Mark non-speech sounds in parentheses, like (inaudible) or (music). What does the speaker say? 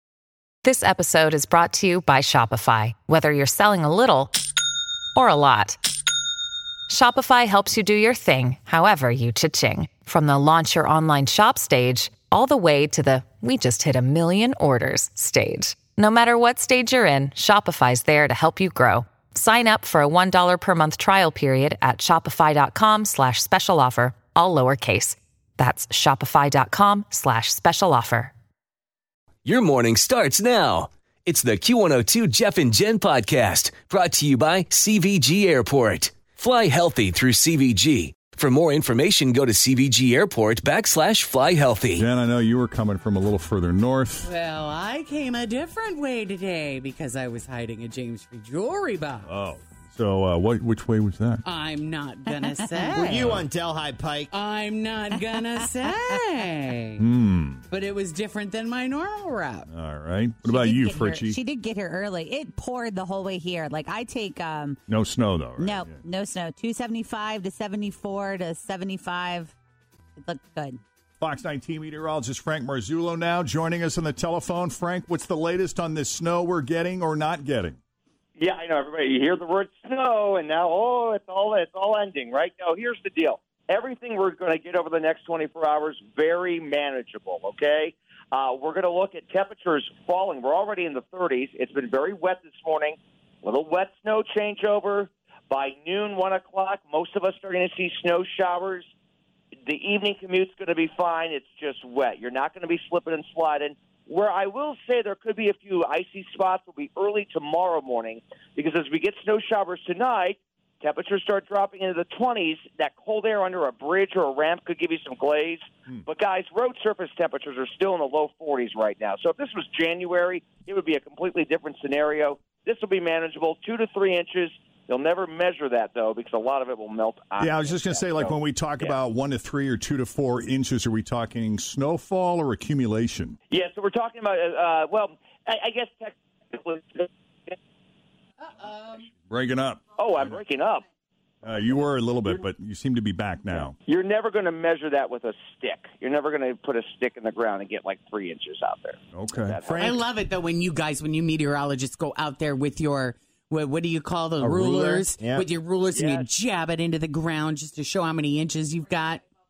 This episode is brought to you by Shopify. Whether you're selling a little or a lot, Shopify helps you do your thing, however you cha-ching. From the launch your online shop stage, all the way to the we just hit a million orders stage. No matter what stage you're in, Shopify's there to help you grow. Sign up for a $1 per month trial period at shopify.com slash special offer, all lowercase. That's shopify.com slash special offer. Your morning starts now. It's the Q102 Jeff and Jen podcast brought to you by CVG Airport. Fly healthy through CVG. For more information, go to CVG Airport backslash fly healthy. Jen, I know you were coming from a little further north. Well, I came a different way today because I was hiding a James Free jewelry box. Oh. So, uh, what, which way was that? I'm (laughs) not gonna say. Were you on Delhi Pike? I'm (laughs) not gonna say. But it was different than my normal route. All right. What Oh. She about did you, get here- Fritchie? She did get here early. It poured the whole way here. Like I take um No snow, though. Right? no Yeah. no snow. Two seventy five to seventy four to seventy five. It looked good. Fox 19 meteorologist Frank Marzullo now joining us on the telephone. Frank, what's the latest on this snow we're getting or not getting? Yeah, I know everybody. You hear the word snow, and now oh, it's all it's all ending right now. Here's the deal: everything we're going to get over the next 24 hours very manageable. Okay, uh, we're going to look at temperatures falling. We're already in the 30s. It's been very wet this morning. Little wet snow changeover by noon, one o'clock. Most of us are going to see snow showers the evening commute's going to be fine. It's just wet. You're not going to be slipping and sliding. Where I will say there could be a few icy spots will be early tomorrow morning because as we get snow showers tonight, temperatures start dropping into the 20s. That cold air under a bridge or a ramp could give you some glaze. Hmm. But guys, road surface temperatures are still in the low 40s right now. So if this was January, it would be a completely different scenario. This will be manageable, two to three inches. You'll never measure that though because a lot of it will melt. Uh, ice. Yeah, I was just going to say, like, So- when we talk about one to three or two to four inches, are we talking snowfall or accumulation? Yeah, so we're talking about, uh, uh, well, I, I guess technically. Breaking up. Oh, I'm breaking up. Uh, you were a little bit, but you seem to be back now. You're never going to measure that with a stick. You're never going to put a stick in the ground and get like three inches out there. Okay. Frank, I love it though when you guys, when you meteorologists go out there with your what, what do you call the A ruler? rulers? Yeah. With your rulers and you Yes. jab it into the ground just to show how many inches you've got.